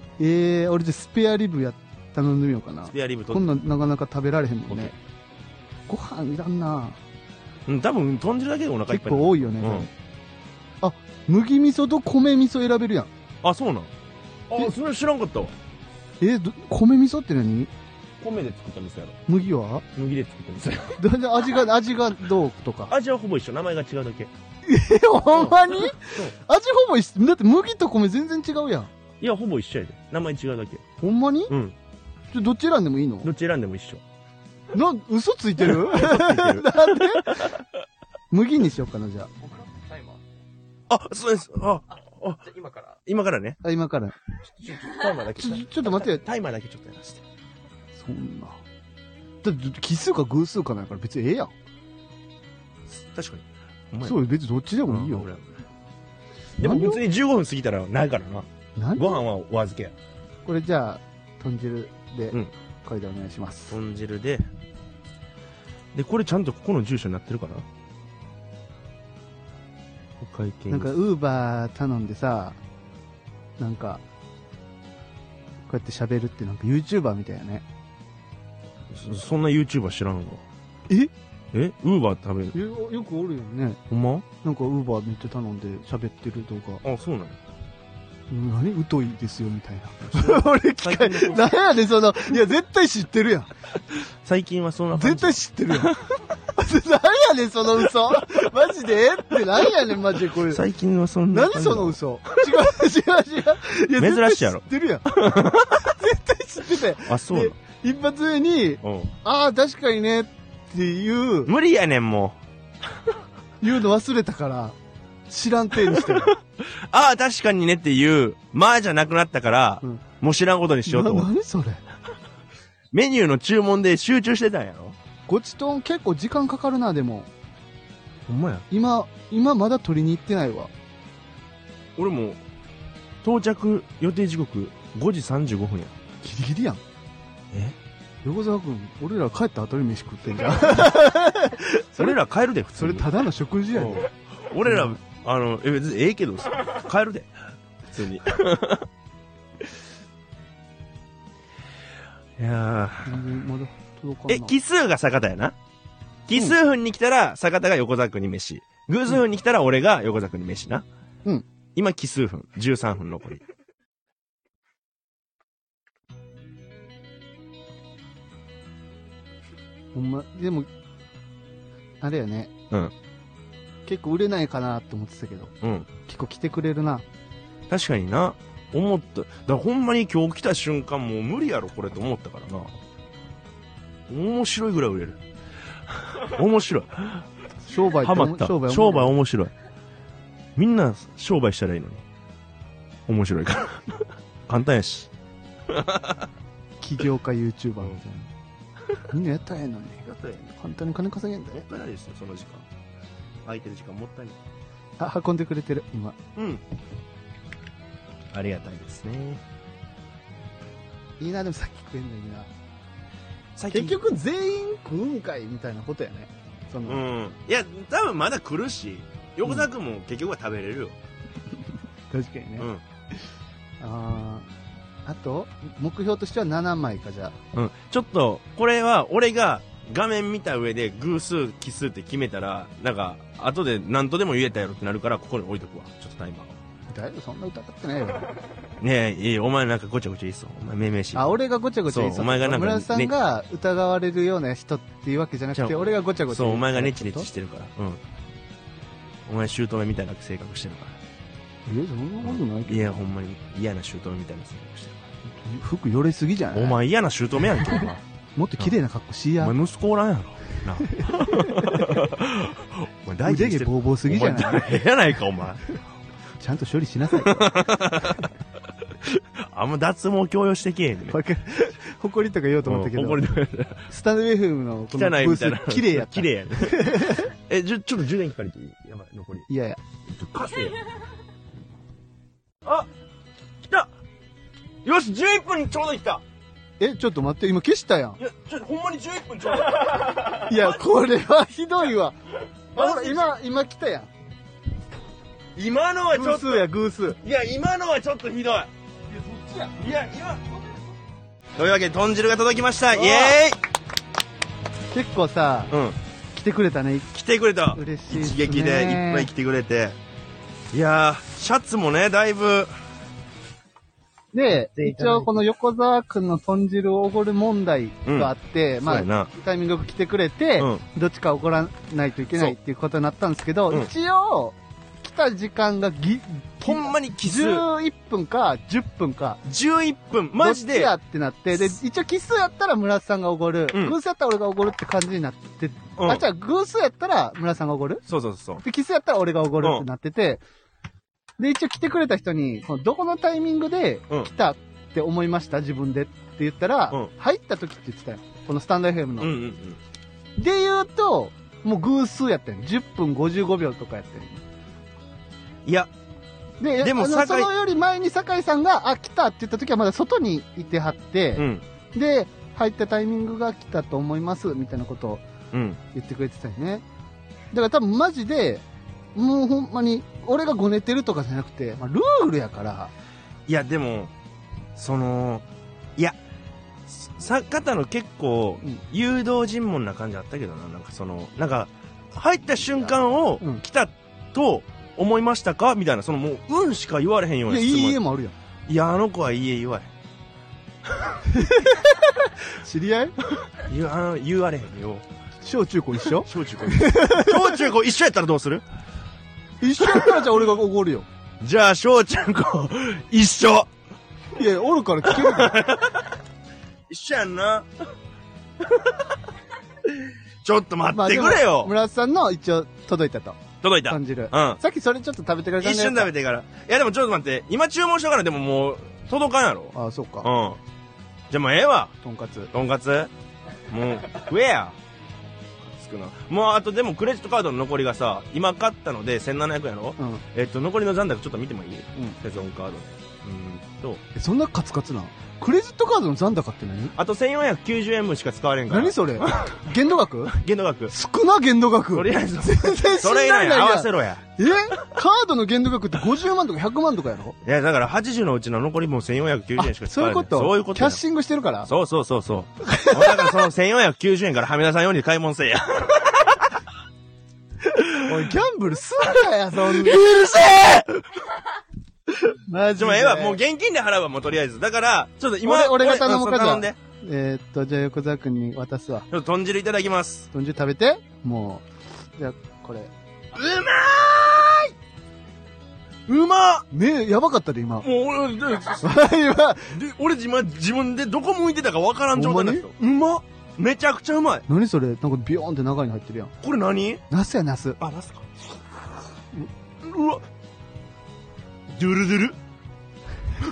えー、俺じゃあスペアリブや頼んでみようかなスペアリブとこんなんなかなか食べられへんもんね OK ご飯いらんなうん多分豚汁だけでお腹いっぱ結いになる構多いよね、あ麦味噌と米味噌選べるやんうん、あそうなんえあそれ知らんかったわえーど米味噌って何米で作った店やろ麦は麦で作った店や ろだじゃあ味が、 味がどうとか。味はほぼ一緒名前が違うだけ え、ほんまにそう味ほぼ一緒。だって麦と米全然違うやん。いやほぼ一緒やで名前違うだけほんまにうんちょどっち選んでもいいのどっち選んでも一緒な、 嘘ついてる嘘ついてるなんで麦にしようかな、じゃあ。僕のタイマー。あそうですあじゃあ今から。今からねあ、今から。ちょっとタイマーだけちょ、ちょちょっと待ってよ。タイマーだけちょっとやらせてそんな。だって、奇数か偶数かなんやから別にええやん。確かにお前そう、別にどっちでもいいよ。でも何を別に15分過ぎたらないからな。何ご飯はお預けや。これじゃあ、豚汁でうん、これでお願いします。豚汁で。で、これちゃんとここの住所になってるかなお会計になんか、ウーバー頼んでさ、なんか、こうやって喋るってなんか YouTuber みたいやね。そそんな YouTuber 知らんわ。ええウーバー食べる。よよくおるよね。ほんまなんかウーバーめっちゃ頼んで喋ってる動画。あ、そうなのうん何疎いですよみたいな。 俺聞か最近なんやねんその、いや絶対知ってるやん。最近はそんな感絶じ。対知ってるやん。 なんやねんその嘘。マジでえってなんやねんマジでこれ。最近はそんな何感じ。その嘘。違う違う違う。や珍しいやろ絶対知ってるやん。 絶対知ってて。あ、そうなで一発目に、のうんああ、確かにねっていう、無理やねん、も言うの忘れたから、知らん体にしてる。ああ、確かにねっていう、まあじゃなくなったから、うんもう知らんことにしようと思なう。何それメニューの注文で集中してたんやろごちとん結構時間かかるな、でも。ほんまや。今、今まだ取りに行ってないわ。俺も、到着予定時刻5時35分や。ギリギリやん。え横澤君、俺ら帰った後に飯食ってんじゃん。 それ俺ら帰るで、普通それに。ただの食事やうんね俺ら、あの、え、別にええけどさ、帰るで。普通に。いやー全然まだ届かんなえ、奇数が坂田やな奇数分に来たら坂田が横沢君に飯。偶数分に来たら俺が横沢君に飯な。うん。今奇数分、13分残り。ほんま、でも、あれやね。うん。結構売れないかなって思ってたけど、うん。結構来てくれるな。確かにな。思った。だからほんまに今日来た瞬間もう無理やろこれと思ったからな。面白いぐらい売れる。面白い。商売ってハマった。商売商思売う面白い。みんな商売したらいいのに。面白いから。 簡単やし。起業家 YouTuber みたいな。みんなやったらええのに。簡単に金稼げんだよ。ったいないですよ、その時間。空いてる時間もったいない。あ、運んでくれてる、今。うん。ありがたいですね。いいな、でもさっき食えんのいいな。最結、局全員食うんかいみたいなことやね。その、うん。いや、多分まだ来るし、横澤君も結局は食べれるよ。確かにね。うん。あーあと、目標としては7枚か、じゃあ。うん。ちょっと、これは俺が画面見た上で偶数、奇数って決めたら、なんか、後で何とでも言えたやろってなるから、ここに置いとくわ。ちょっとタイマーを。だいぶそんな疑って ないよ。ねえ、いいお前なんかごちゃごちゃいいっすよ。お前命名し。あ、俺がごちゃごちゃ言いそうそう。お前がなんか村田さんが疑われるような人っていうわけじゃなくじて、ゃあ俺がごちゃごちゃそう、お前がネねチネチしてるから。うん。お前、姑みたいな性格してるかえ、そんなことないら。いけや、ほんまに嫌な姑みたいな性格してるかど。服よれすぎじゃないら。お。前嫌な姑や んけ、お前。もっと綺麗な格好しや。お前息子おらんやろ。なあ お前大事腕にし毛てボーボーすぎじゃないいえやないか、お前。ちゃんと処理しな さい。あんま脱毛強要してけえへんね。わかる誇りとか言おうと思ったけど、うん怒りとかスタンド FM のこのブ汚いみたいーな。ス綺麗やった。綺麗 やね。え、じゃ、ちょっと充電器借りていいやばい、残り。いやいや。あ来たよし、11分ちょうど来たえ、ちょっと待って、今消したやん。いや、ちょ、ほんまに11分ちょうど来た。いや、これはひどいわ。あ、ほマら、ジで今、今来たやん。今のはちょ偶っと、数や、偶数。いや、今のはちょっとひどい。いや、今。というわけで、豚汁が届きましたイわエ結構さ、ーイうん。来てくれたね。来てくれた。嬉しいっす一ね。撃でいっぱい来てくれて。いやー、シャツもね、だいぶ、で、てい一ただいて応この横澤くんの豚汁をおごる問題があって、そうまやあ、な。タイミングよく来てくれて、うんどっちかおごらないといけないっていうことになったんですけど、うん一応、来た時間がぎ、ほんまに奇数。 11分か10分か。 11分。マジどっちでや、ってなって、で、一応奇数やったら村田さんがおごる、うん偶数やったら俺がおごるって感じになって、うんあ、じゃあ偶数やったら村田さんがおごるそうそうそう。で、奇数やったら俺がおごるってなってて、で、一応来てくれた人に、このどこのタイミングでうん来たって思いました自分でって言ったら、うん入った時って言ってたよ。このスタンド FM の。うんうんうん。で言うと、もう偶数やったよ。10分55秒とかやったよ。いや、で、でもあの酒井そのより前に酒井さんが、あ、来たって言った時はまだ外にいてはって、うん。で、入ったタイミングが来たと思います、みたいなことをうん。言ってくれてたよね。だから多分マジで、もうほんまに、俺がごねてるとかじゃなくて、まあ、ルールやから、いや、でも、その、いや、さ坂田の結構うん、誘導尋問な感じあったけどな、なんかその、なんか、入った瞬間をうん、来たと思いましたかみたいな、そのもう、うんしか言われへんよいうや、ない質問。い家もあるやん。いや、あの子はいいえ言わ知り合いへん。言わあの言われへんよ。小中高一緒小中高。小中高一緒やったらどうする一緒やったらじゃあ俺がおごるよ。じゃあ、小中高、一緒いや、おるから聞けるから。一緒やんな。ちょっと待まっあてでもくれよ、村田さんの一応届いたと。届いた。感じる。うん。さっきそれちょっと食べてくれた一瞬食べて。てから。いや、でもちょっと待って。今注文したからでももう、届かんやろ。あ、そううか。ん。じゃあもうええわ。とんかつ。とんかつもう、食えや。つくな。もうあとでもクレジットカードの残りがさ、今買ったので1700やろうん。えっと、残りの残高ちょっと見てもいいんセゾンカード。うーんと、えそんなカツカツなんクレジットカードの残高って何あと1490円分しか使われんから。何それ 限度額限度額。少な限度額とりあえず、全然それ以内に合わせろろや。えカードの限度額って50万とか100万とかやろいや、だから80のうちの残りもう1490円しか使そうわいうれんこかとらそういうことキャやッシングしてるからそうそうそうそう。俺だからその1490円からはみ出さんように買い物せ えや。おいギャンブルすんなやそ んなマジででもええわ、もう現金で払うわ、もうとりあえず。だから、ちょっと今、俺俺が頼むそうから頼んで。ちえーっとじゃあ横澤君に渡すわょっと豚汁いただきます。豚汁食べてもうじゃあこれうまーいうまっねやばかったで今 もう俺、で今で俺今自分でどこ向いてたかわからん状態だった。ほうまっめちゃくちゃうまい。何それなんかビヨーンって中に入ってるやんこれ何ナスやナスあ、ラスか。ううわ。ドゥルドゥル。